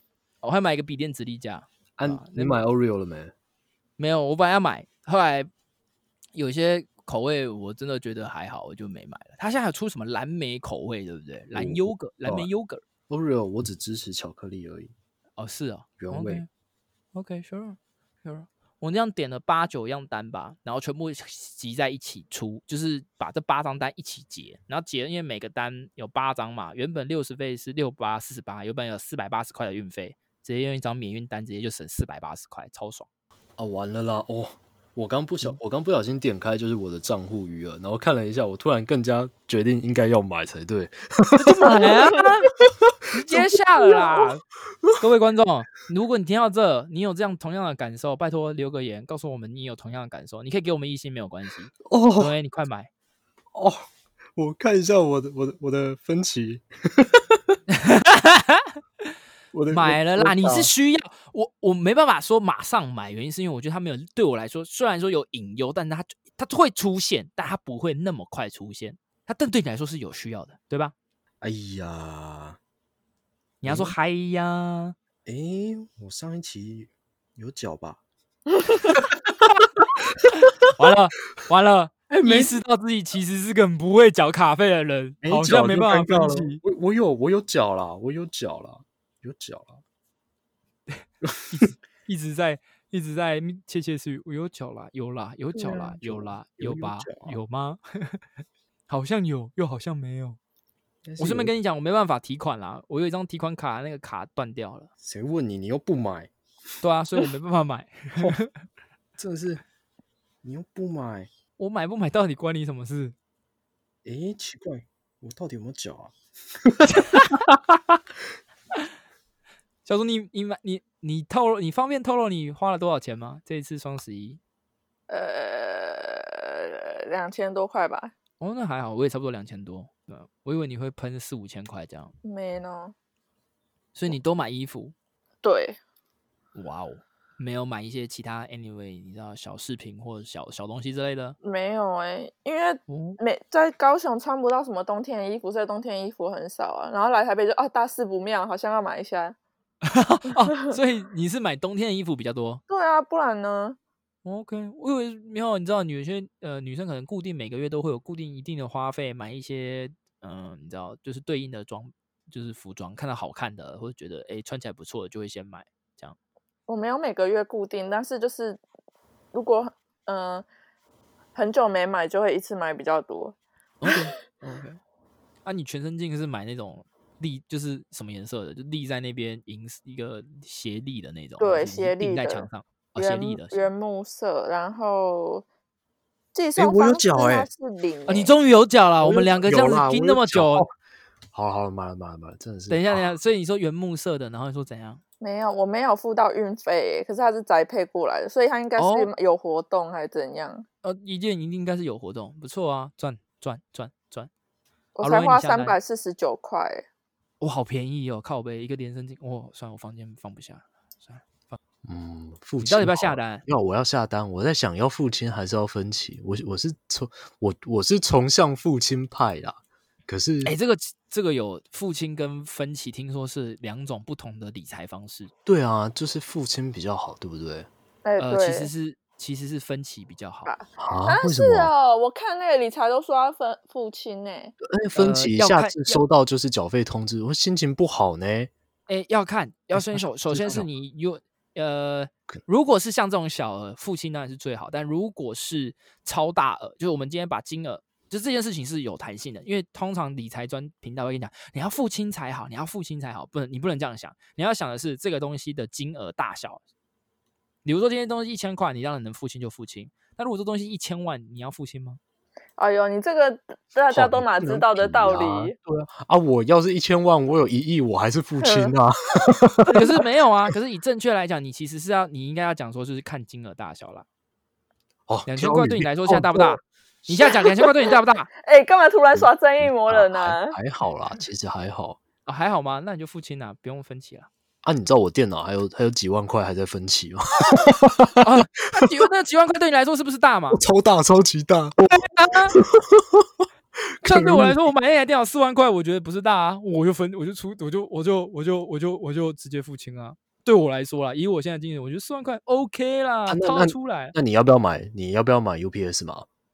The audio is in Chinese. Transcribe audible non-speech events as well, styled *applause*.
我还买一个笔电直立架，啊啊，你买 Oreo 了没？没有，我本来要买，后来有些口味我真的觉得还好，我就没买了。它现在还有出什么蓝莓口味，对不对？蓝我优格、蓝莓哎优格， Oreo 我只支持巧克力而已，哦，是哦，原味。 OK，sure，sure、我那样点了八九样单吧，然后全部集在一起出，就是把这八张单一起结，然后结，因为每个单有八张嘛，原本六十费是六八四十八，原本有四百八十块的运费，直接用一张免运单，直接就省四百八十块，超爽。啊，完了啦！哦，我刚不小，我刚不小心点开就是我的账户余额，然后看了一下，我突然更加决定应该要买才对。买啊，直接下了啦！各位观众，如果你听到这，你有这样同样的感受，拜托留个言，告诉我们你有同样的感受。你可以给我们一星没有关系，哦因为你快买，哦，我看一下我的我的我的分歧，我的买了啦！我你是打需要我，我没办法说马上买，原因是因为我觉得它没有对我来说，虽然说有隐忧，但它它会出现，但它不会那么快出现。它但对你来说是有需要的，对吧？哎呀，你要说嗯嗨呀，诶，我上一期有脚吧？完了完了， *laughs* 哎意识到自己其实是个很不会缴卡费的人，没好脚像没就办尴尬法分了析。我我有我有脚啦，我有脚啦，有脚啦。一直在一直在咪窃窃私语，我有脚啦，有啦，有对脚啊啦，有有啦，有有有吧脚，啊有吗？ *laughs* 好像有，又好像没有。但是我顺便有跟你讲，我没办法提款啦，我有一张提款卡，那个卡断掉了。谁问你，你又不买，对啊，所以我没办法买。 *laughs* 真的是你又不买。我买不买到底关你什么事？诶，奇怪，我到底有没有脚啊？小猪，你你买你你透露，你方便透露你花了多少钱吗？这一次双十一？呃，两千多块吧，哦，那还好，我也差不多两千多。对啊我以为你会喷四五千块这样，没呢。所以你多买衣服，对，哇哦，没有买一些其他 anyway，你知道小饰品或者小小东西之类的。没有哎、因为哦，没在高雄穿不到什么冬天的衣服，所以冬天衣服很少啊。然后来台北就啊，大事不妙，好像要买一下。 *laughs* 哦所以你是买冬天的衣服比较多。对啊，不然呢？ OK，我以为没有，你知道，有些呃女生可能固定每个月都会有固定一定的花费，买一些嗯、呃你知道，就是对应的装，就是服装，看到好看的或者觉得哎、诶穿起来不错的就会先买。我没有每个月固定，但是就是如果嗯、呃很久没买，就会一次买比较多。 OK 哦 OK，啊，你全身镜是买那种立，就是什么颜色的，就立在那边银一个斜立的那种，还是你对是斜钉立在的墙上，哦，斜原立的，原木色，然后寄送我有方式脚它欸是零、啊，你终于有脚了！我我们有两个这有样子啦盯我那有么脚久哦，好了好了，买了买了买了，真的是。等一下，等一啊，下，所以你说原木色的，然后你说怎样？没有，我没有付到运费欸，可是它是宅配过来的，所以它应该哦是有活动还是怎样？呃，一件一定应该是有活动，不错啊，赚赚赚赚！我好才如果花你下三单百四十九块欸，哇，好便宜哦，靠背一个连身镜，哇，算了，我房间放不下，算了，嗯，父你亲到底要不要好下了？单？要我要下单，我在想要父亲还是要分期？我我是从我我是崇尚父亲派啦，可是哎、这个这个有父亲跟分期，听说是两种不同的理财方式。对啊，就是父亲比较好，对不对？哎，呃，其实对，是其实是分期比较好，啊啊，啊为是什么？哦，我看那个理财都说要分父亲呢，而且哎分呃期一要下看子要收到就是缴费通知，我心情不好呢。哎，要看，要先首首这先种是你有呃可，如果是像这种小额，父亲当然是最好，但如果是超大额，就是我们今天把金额，就这件事情是有弹性的，因为通常理财专频道会跟你讲，你要父亲才好，你要父亲才好，不能你不能这样想，你要想的是这个东西的金额大小。比如说今天东西一千块，你当然能付清就付清。那如果这东西一千万，你要付清吗？ *laughs* 哎呦，你这个大家好都你哪不知能道的比道啊理？对啊，啊，我要是一千万，我有一亿，我还是父 *laughs* 亲啊。可是没有啊。可是以正确来讲，你其实是要你应该要讲说，就是看金额大小啦。哦，两千挑块语对你病来说哦现在大不大？你现在讲两千块对你大不 *laughs* 大？哎，干嘛突然耍正义魔啊人呢 *laughs* *laughs* 还？还好啦，其实还好啊，还好吗？那你就付清啦，不用分期了。啊。你知道我电脑还有还有几万块还在分期吗？那几那几万块对你来说是不是大 *laughs* 嘛？超大，超级大。啊 *laughs* 像对我来恶说，我买那台电脑四万块，我觉得不是大啊，我就分，我就出，我就我就我就我就我就直接付清啊。对我来说啦，以我现在经验，我觉得四万块 OK 啦，啊那掏那出来。那你要不要买？你要不要买 UPS 嘛？